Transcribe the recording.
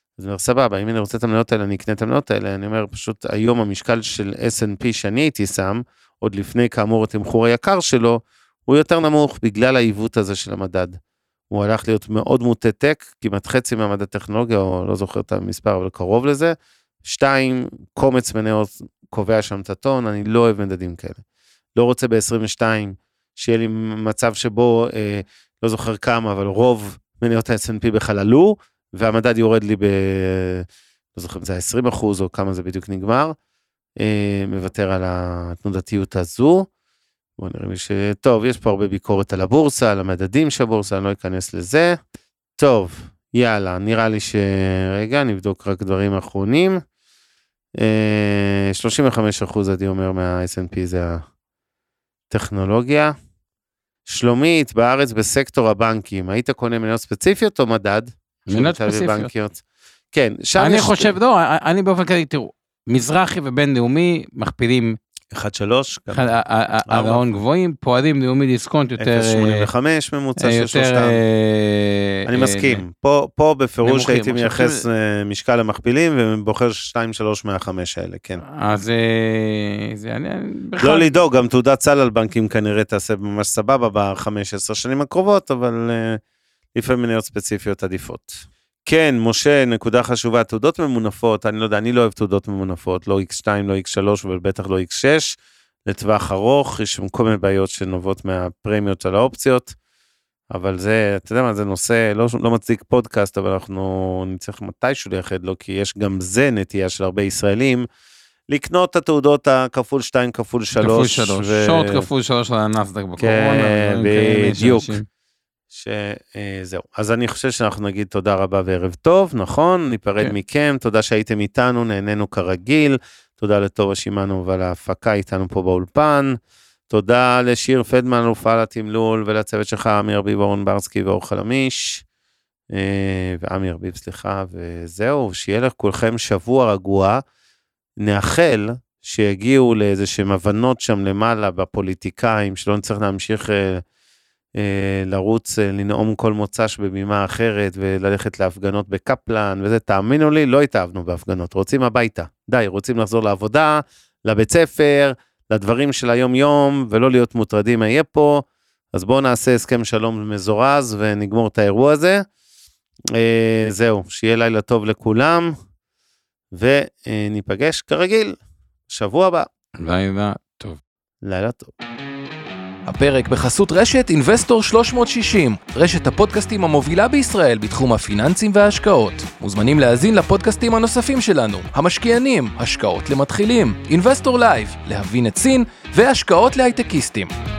אז אני אומר, סבבה, אם אני רוצה את המניות האלה, אני אקנה את המניות האלה. אני אומר, פשוט היום המשקל של S&P שאני הייתי שם, עוד לפני כאמור התמחור היקר שלו, הוא יותר נמוך בגלל העיוות הזה של המדד. הוא הלך להיות מאוד מוטה טק, כמעט חצי מהמדד טכנולוגיה, או לא זוכר את המספר, אבל קרוב לזה. שתיים, קומץ מניות קובע שם את הטון, אני לא אוהב מדדים כאלה. לא רוצה ב-22 שיהיה לי מצב שבו, אה, לא זוכר כמה, אבל רוב מניות ה-S&P בכלל עלו, והמדד יורד לי ב... לא זוכר אם זה ה-20 אחוז או כמה זה בדיוק נגמר. אה, מוותר על התנודתיות הזו. בואו נראה מי ש... טוב, יש פה הרבה ביקורת על הבורסה, על המדדים של הבורסה, אני לא אכנס לזה. טוב, יאללה, נראה לי ש... רגע, נבדוק רק דברים אחרונים. 35 אה, אחוז, אני אומר, מה snp זה הטכנולוגיה. שלומית, בארץ בסקטור הבנקים, היית קונה מניות ספציפיות או מדד? מניות ספציפיות. כן, שם אני יש... אני חושב, לא, אני באופן כללי, תראו, מזרחי ובינלאומי מכפילים 1-3, הרעיון גבוהים, פועלים לאומי דיסקונט יותר... 0.85 ממוצע של שלושתם. אה, אני מסכים, פה בפירוש הייתי מייחס אה, משקל למכפילים ובוחר 2-3 מהחמש האלה, כן. אז אה, זה... לא לדאוג, גם תעודת סל על בנקים כנראה תעשה ממש סבבה ב-15 שנים הקרובות, אבל לפעמים מניות ספציפיות עדיפות. כן, משה, נקודה חשובה, תעודות ממונפות, אני לא יודע, אני לא אוהב תעודות ממונפות, לא X2, לא X3 ובטח לא X6, לטווח ארוך, יש שם כל מיני בעיות שנובעות מהפרמיות של האופציות, אבל זה, אתה יודע מה, זה נושא, לא, לא מצדיק פודקאסט, אבל אנחנו נצטרך מתישהו לייחד לו, כי יש גם זה נטייה של הרבה ישראלים, לקנות את התעודות הכפול 2 כפול 3. כפול 3, ו... שורט כפול 3 על הנסדק בקורונה. כן, בדיוק. שזהו. אז אני חושב שאנחנו נגיד תודה רבה וערב טוב, נכון? ניפרד כן. מכם, תודה שהייתם איתנו, נהנינו כרגיל. תודה לטובה שמענו ועל ההפקה איתנו פה באולפן. תודה לשיר פדמן, אלופה על התמלול, ולצוות שלך, אמיר ארביב, אורן ברסקי ואור חלמיש. אה, ועמי ארביב, סליחה, וזהו, שיהיה לכולכם שבוע רגוע. נאחל שיגיעו לאיזה שהם הבנות שם למעלה בפוליטיקאים, שלא נצטרך להמשיך אה, אה, לרוץ, אה, לנאום כל מוצ"ש בבימה אחרת וללכת להפגנות בקפלן וזה, תאמינו לי, לא התאהבנו בהפגנות, רוצים הביתה. די, רוצים לחזור לעבודה, לבית ספר, לדברים של היום-יום, ולא להיות מוטרדים מה יהיה פה. אז בואו נעשה הסכם שלום מזורז ונגמור את האירוע הזה. אה, זהו, שיהיה לילה טוב לכולם, וניפגש כרגיל, שבוע הבא. לילה טוב. לילה טוב. הפרק בחסות רשת אינבסטור 360, רשת הפודקאסטים המובילה בישראל בתחום הפיננסים וההשקעות. מוזמנים להאזין לפודקאסטים הנוספים שלנו, המשקיענים, השקעות למתחילים, אינבסטור לייב, להבין את סין, והשקעות להייטקיסטים.